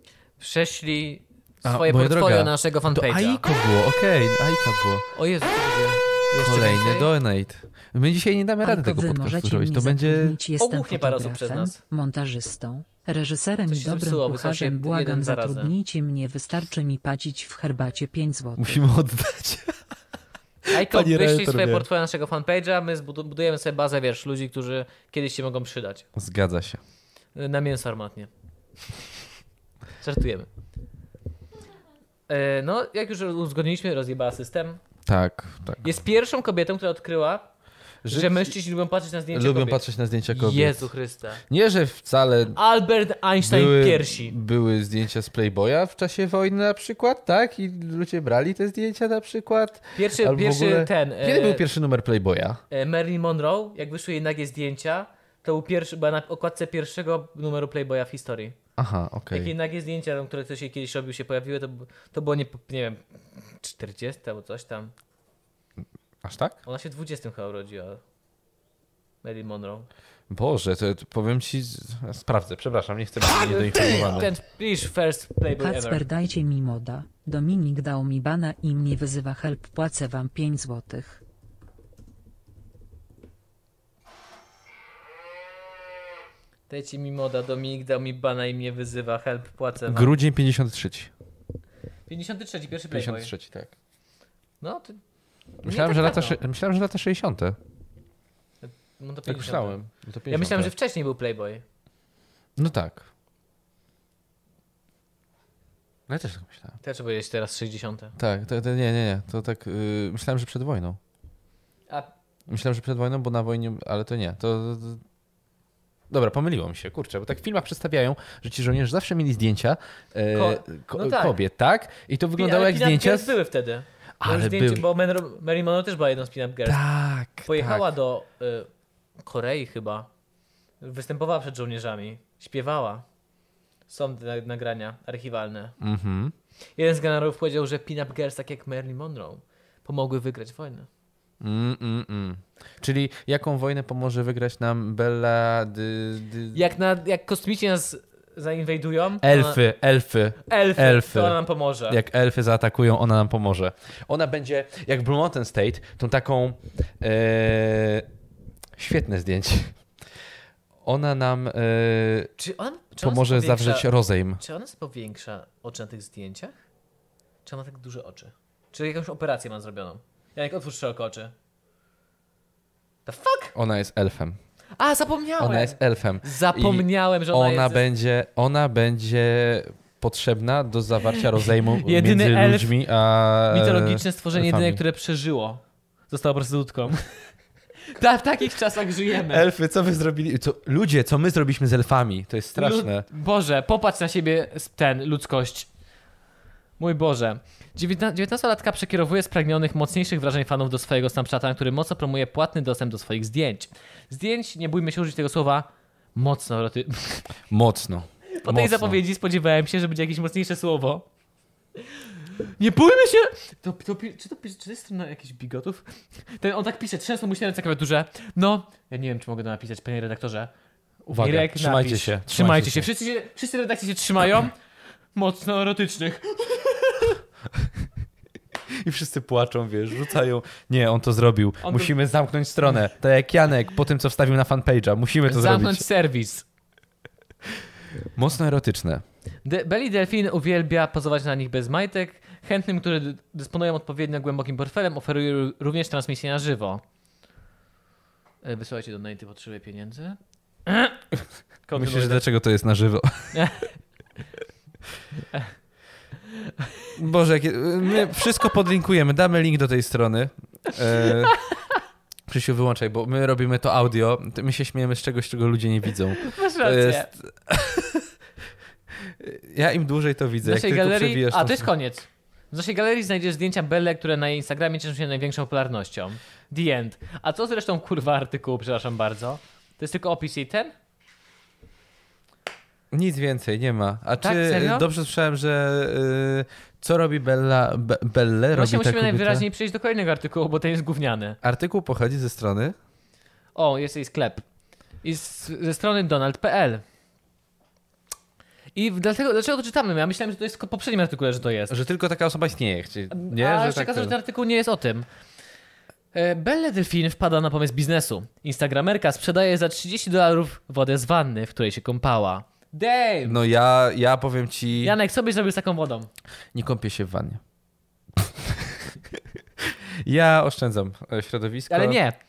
prześlij A, swoje moja portfolio droga, naszego To fanpage'a. Aiko było, okej, Aiko było. O Jezu, co to będzie? Jeszcze Kolejny więcej? donate. My dzisiaj nie damy rady Alko tego wy podcastu możecie zrobić. mnie To będzie... zatrudnić jestem Obuchnie parę osób przez fotografem, nas. montażystą, reżyserem To i się dobrym zepsuło, bo są się kucharzem jeden błagam za razem. zatrudnijcie mnie wystarczy mi płacić w herbacie 5 złotych. Musimy oddać. Aiko, Pani wyślij redaktor swoje wie. portfolio naszego fanpage'a, my zbudu- budujemy sobie bazę, wiesz, ludzi, którzy kiedyś się mogą przydać. Zgadza się. Y, Na mięso armatnie. Żartujemy. Y, No, jak już uzgodniliśmy, rozjebała system. Tak, tak. Jest pierwszą kobietą, która odkryła, że, mężczyźni lubią patrzeć na zdjęcia Lubią kobiet. patrzeć na zdjęcia kobiet. Jezu Chryste. Nie, że wcale Albert Einstein były, piersi. były zdjęcia z Playboya w czasie wojny na przykład, tak? I ludzie brali te zdjęcia na przykład. Pierwszy, Albo w pierwszy ogóle- ten. e, Kiedy był pierwszy numer Playboya? e, Marilyn Monroe, jak wyszły jej nagie zdjęcia, to był pierwszy, była na okładce pierwszego numeru Playboya w historii. Aha, okej. Jakie nagie zdjęcia, tam, które ktoś jej kiedyś robił, się pojawiły, to, b- to było nie, nie wiem, 40 albo coś tam. Aż tak? Ona się w 20 chyba urodziła. Marilyn Monroe. Boże, to, to powiem ci... z- Sprawdzę, przepraszam, nie chcę być niedoinformowany. Ten please first Playboy ever. Kacper dajcie mi moda, Dominik dał mi bana i mnie wyzywa help płacę wam 5 złotych. Dajcie mi moda, Dominik dał mi bana i mnie wyzywa, help, płacę wam. Grudzień 53. 53, pierwszy Playboy. 53, tak. No, to... nie Myślałem, tak że lata, dawno. sze- myślałem, że lata 60. No to 50. Tak myślałem. No to Ja myślałem, 50. że wcześniej był Playboy. No tak. No ja też tak myślałem. Też powiedzieć teraz 60. Tak, to, to nie, nie, nie. To tak yy, myślałem, że przed wojną. A Myślałem, że przed wojną, bo na wojnie, ale to nie. To, to, to... Dobra, pomyliło mi się, kurczę, bo tak w filmach przedstawiają, że ci żołnierze zawsze mieli zdjęcia e, Ko- ko- no tak. kobiet, tak? I to wyglądało Ale jak pin-up zdjęcia. girls Z... były wtedy. Ale Ale zdjęcie, były. Bo Men- Mary Monroe też była jedną z pin-up girls. Tak. Pojechała tak. do y, Korei chyba. Występowała przed żołnierzami. Śpiewała. Są te nagrania archiwalne. Mhm. Jeden z generałów powiedział, że pin-up girls, tak jak Marilyn Monroe, pomogły wygrać wojnę. Mm, mm, mm. Czyli jaką wojnę pomoże wygrać nam Bella. Dy, dy... Jak, na, jak kosmici nas zainwajdują, Elfy, elfy. ona, elfy, elfy. to ona nam pomoże. Jak elfy zaatakują, ona nam pomoże. Ona będzie jak Blue Mountain State, tą taką. E, świetne zdjęcie. Ona nam e, Czy on, czy on pomoże powiększa- zawrzeć rozejm. Czy ona sobie powiększa oczy na tych zdjęciach? Czy ona tak duże oczy? Czy jakąś operację ma zrobioną? Janek, otwórz szeroko oczy. The fuck? Ona jest elfem. A, zapomniałem. Ona jest elfem. Zapomniałem, że Ona, ona, jest... będzie, ona będzie potrzebna do zawarcia rozejmu Jedyny między elf ludźmi a Mitologiczne stworzenie jedyne, elfami. które przeżyło. Zostało prostytutką. Ta, w takich czasach żyjemy. Elfy, co wy zrobili? Co, ludzie, co my zrobiliśmy z elfami? To jest straszne. Lud- Boże, popatrz na siebie z- ten, ludzkość. Mój Boże. 19-latka przekierowuje spragnionych, mocniejszych wrażeń fanów do swojego Snapchata, który mocno promuje płatny dostęp do swoich zdjęć. Zdjęć, nie bójmy się użyć tego słowa, mocno eroty... Mocno. Po tej Mocno. zapowiedzi spodziewałem się, że będzie jakieś mocniejsze słowo. Nie bójmy się! To, to, pi- czy, to, pi- czy to jest strona jakichś bigotów? Ten, on tak pisze, trzęsą mu się ręce klawiaturze. No, ja nie wiem, czy mogę to napisać, panie redaktorze. Uwaga, Mirek, trzymajcie napisz. się, Trzymajcie, trzymajcie się. Wszyscy, się, wszyscy redakcje się trzymają. Mocno erotycznych. I wszyscy płaczą, wiesz, rzucają. Nie, on to zrobił. On to- Musimy zamknąć stronę. Tak jak Janek po tym, co wstawił na fanpage'a. Musimy to Zamknąć zrobić. serwis. Mostno erotyczne. De- Belly Delfin uwielbia pozować na nich bez majtek. Chętnym, którzy dy- dysponują odpowiednio głębokim portfelem, oferuje ró- również transmisję na żywo. E, Wysyłajcie do Naty, potrzebuję pieniędzy. Myślę, że Kontynuuję. dlaczego to jest na żywo. Boże, jakie, my wszystko podlinkujemy. Damy link do tej strony. E... Krzysiu, wyłączaj, bo my robimy to audio. Ty- My się śmiejemy z czegoś, czego ludzie nie widzą. Masz To rację. ja im dłużej to W widzę, jak naszej tylko galerii... przewijasz A, tą- to jest koniec. W naszej galerii znajdziesz zdjęcia Belle, które na jej Instagramie cieszą się największą popularnością. The end. A co zresztą, kurwa, artykułu, przepraszam bardzo. To jest tylko opis jej ten? Nic więcej, nie ma. A Tak? czy y, Serio? dobrze słyszałem, że y, co robi Bella, Be, Belle robi Właśnie ta musimy kobieta? najwyraźniej przejść do kolejnego artykułu, bo ten jest gówniany. Artykuł pochodzi ze strony O, jest jej sklep. I z, ze strony donald.pl. I w- dlatego, dlaczego to czytamy? Ja myślałem, że to jest tylko w poprzednim artykule, że to jest. że tylko taka osoba istnieje. Chci... Nie, A że jeszcze tak okazało, że ten artykuł nie jest o tym. E, Belle Delfin wpada na pomysł biznesu. Instagramerka sprzedaje za 30 dolarów wodę z wanny, w której się kąpała. Damn! No ja, ja powiem ci, Janek, co byś zrobił z taką wodą? nie kąpię się w wannie. ja oszczędzam e, środowisko. Ale nie,